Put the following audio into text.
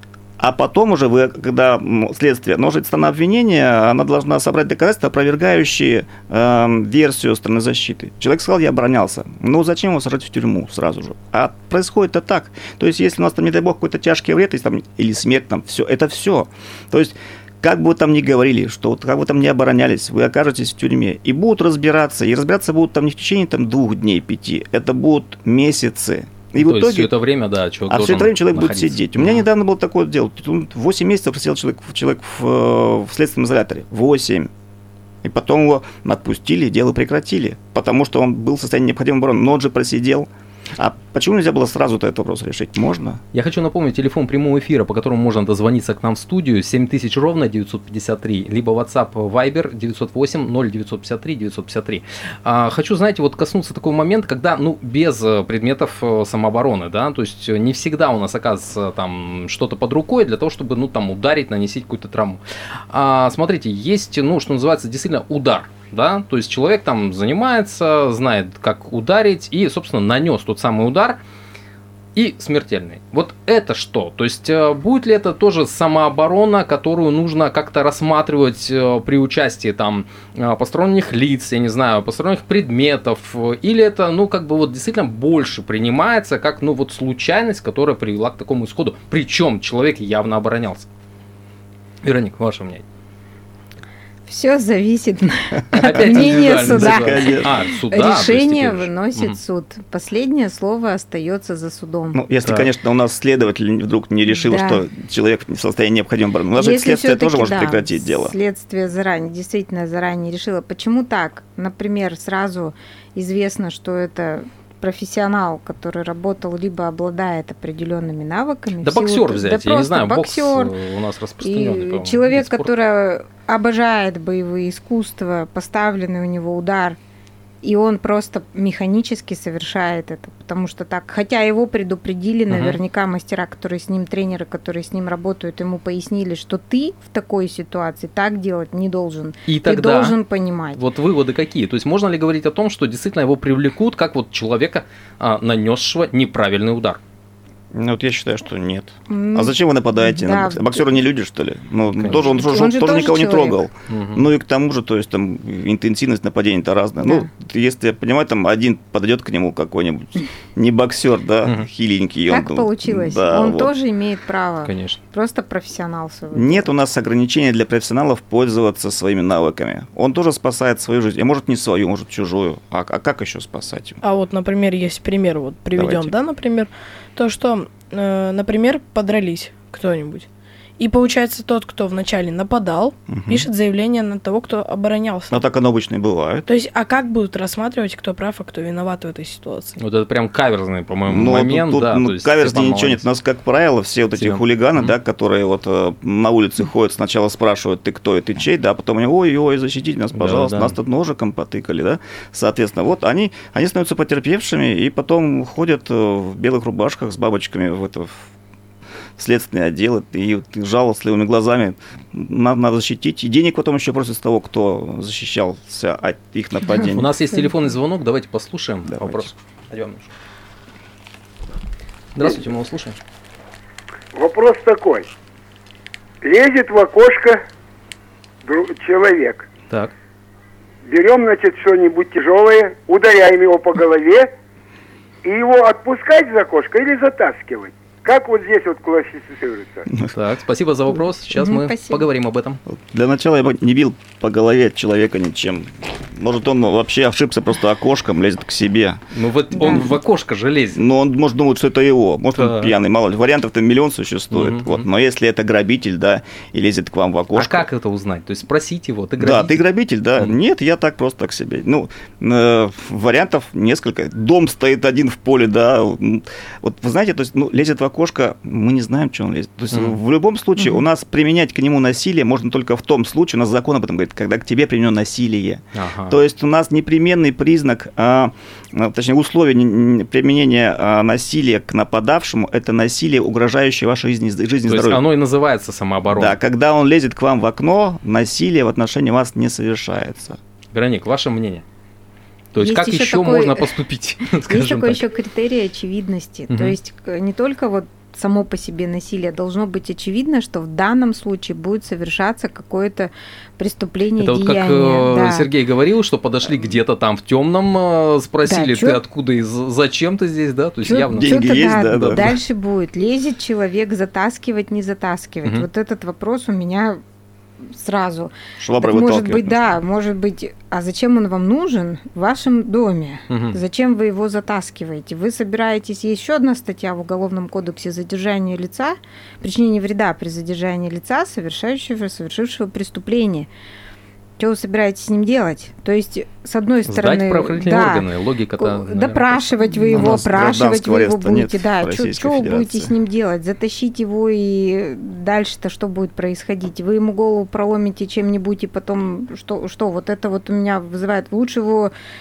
А потом уже вы, когда следствие носит сторона обвинения, она должна собрать доказательства, опровергающие э, версию стороны защиты. Человек сказал, я оборонялся. Ну, зачем его сажать в тюрьму сразу же? А происходит это так. То есть, если у нас там, не дай бог, какой-то тяжкий вред, или, там, или смерть, там, все, это все. То есть, как бы вы там ни говорили, что вот, как бы там ни оборонялись, вы окажетесь в тюрьме. И будут разбираться. И разбираться будут там не в течение там, двух дней, пяти. Это будут месяцы. И То в итоге... все это время, да, человек А все это время человек находиться. будет сидеть. У меня недавно было такое дело. 8 месяцев просидел человек, человек в, э, в следственном изоляторе. 8. И потом его отпустили, дело прекратили. Потому что он был в состоянии необходимой обороны. Но он же просидел. А почему нельзя было сразу этот вопрос решить? Можно? Я хочу напомнить телефон прямого эфира, по которому можно дозвониться к нам в студию 7000 ровно 953, либо WhatsApp Viber 908 0953 953. А, хочу, знаете, вот коснуться такого момента, когда, ну, без э, предметов э, самообороны, да, то есть не всегда у нас оказывается там что-то под рукой для того, чтобы, ну, там ударить, нанести какую-то травму. А, смотрите, есть, ну, что называется, действительно удар – да, то есть человек там занимается, знает, как ударить, и, собственно, нанес тот самый удар, и смертельный. Вот это что? То есть э, будет ли это тоже самооборона, которую нужно как-то рассматривать э, при участии там э, посторонних лиц, я не знаю, посторонних предметов, или это, ну, как бы вот действительно больше принимается как, ну, вот случайность, которая привела к такому исходу, причем человек явно оборонялся. Вероник, ваше мнение? Все зависит от мнения суда. А, Решение выносит суд. Последнее слово остается за судом. Ну, если, конечно, у нас следователь вдруг не решил, что человек в состоянии необходимой обороны. У нас же следствие тоже может прекратить дело. Следствие заранее, действительно заранее решило. Почему так? Например, сразу известно, что это профессионал, который работал, либо обладает определенными навыками. Да боксер взять, да я не знаю, боксер, бокс у нас распространенный. И человек, который обожает боевые искусства, поставленный у него удар – и он просто механически совершает это, потому что так, хотя его предупредили, угу. наверняка мастера, которые с ним, тренеры, которые с ним работают, ему пояснили, что ты в такой ситуации так делать не должен. И ты тогда, должен понимать. Вот выводы какие? То есть можно ли говорить о том, что действительно его привлекут как вот человека, а, нанесшего неправильный удар? Ну, вот я считаю, что нет. А зачем вы нападаете да, на боксера? Боксера не люди, что ли? Ну, тоже, он, он, он тоже, тоже никого человек. не трогал. Угу. Ну и к тому же, то есть там интенсивность нападения-то разная. Да. Ну, если я понимаю, там один подойдет к нему какой-нибудь не боксер, да, угу. хиленький. Так он, получилось. Да, он вот. тоже имеет право. Конечно. Просто профессионал. Нет у нас ограничения для профессионалов пользоваться своими навыками. Он тоже спасает свою жизнь. А может не свою, может чужую. А, а как еще спасать? А вот, например, есть пример, вот приведем, да, например, то, что, э, например, подрались кто-нибудь. И получается, тот, кто вначале нападал, угу. пишет заявление на того, кто оборонялся. Но так оно обычно и бывает. То есть, а как будут рассматривать, кто прав, а кто виноват в этой ситуации? Вот это прям каверзный, по-моему, ну, момент. Тут, да, ну, каверзный ничего нет. У нас, как правило, все вот эти все. хулиганы, mm да, которые вот э, на улице ходят, сначала спрашивают, ты кто и ты чей, да, потом они, ой-ой, защитите нас, пожалуйста, да, да. нас тут ножиком потыкали, да. Соответственно, вот они, они становятся потерпевшими и потом ходят э, в белых рубашках с бабочками в это следственный отдел, и жалостливыми глазами надо, надо защитить. И денег потом еще просят с того, кто защищался от их нападений. У нас есть телефонный звонок, давайте послушаем давайте. вопрос. Здравствуйте, мы вас слушаем. Вопрос такой. Лезет в окошко человек Так. Берем, значит, что-нибудь тяжелое, ударяем его по голове, и его отпускать за окошко или затаскивать. Как вот здесь вот классифицируется? Так, спасибо за вопрос. Сейчас мы спасибо. поговорим об этом. Для начала я бы не бил по голове человека ничем. Может, он вообще ошибся просто окошком, лезет к себе. Ну вот да. он в окошко же лезет. Но он может думать, что это его. Может, да. он пьяный. Мало ли, вариантов-то миллион существует. Угу. Вот. Но если это грабитель, да, и лезет к вам в окошко... А как это узнать? То есть спросить его, ты грабитель? Да, ты грабитель, да. Угу. Нет, я так просто к себе. Ну, э, вариантов несколько. Дом стоит один в поле, да. Вот вы знаете, то есть, ну, лезет в окошко окошко, мы не знаем, что он лезет. То есть mm. в любом случае mm-hmm. у нас применять к нему насилие можно только в том случае, у нас закон об этом говорит, когда к тебе применено насилие. Ага. То есть у нас непременный признак, а, а точнее условие применения а, насилия к нападавшему – это насилие, угрожающее вашей жизни, жизни То здоровью. есть оно и называется самооборона. Да, когда он лезет к вам в окно, насилие в отношении вас не совершается. Вероник, ваше мнение? То есть, есть как еще, еще такой, можно поступить? Есть такой так. еще критерий очевидности. Угу. То есть не только вот само по себе насилие, должно быть очевидно, что в данном случае будет совершаться какое-то преступление, Это деяние. вот как э, да. Сергей говорил, что подошли где-то там в темном, э, спросили, да, ты чё? откуда и зачем ты здесь, да? То есть чё, явно... Деньги есть, да, да, Дальше да. будет, лезет человек, затаскивать, не затаскивать. Угу. Вот этот вопрос у меня сразу. Шваброй может быть, да, может быть, а зачем он вам нужен в вашем доме? Угу. Зачем вы его затаскиваете? Вы собираетесь, есть еще одна статья в Уголовном кодексе задержание лица, причинение вреда при задержании лица, совершающего, совершившего преступление. Что вы собираетесь с ним делать? То есть, с одной стороны... Сдать правоохранительные да, органы, логика-то... Допрашивать вы его, опрашивать вы его будете, да. Что вы будете с ним делать? Затащить его и дальше-то что будет происходить? Вы ему голову проломите чем-нибудь и потом... Что, что вот это вот у меня вызывает... Лучше его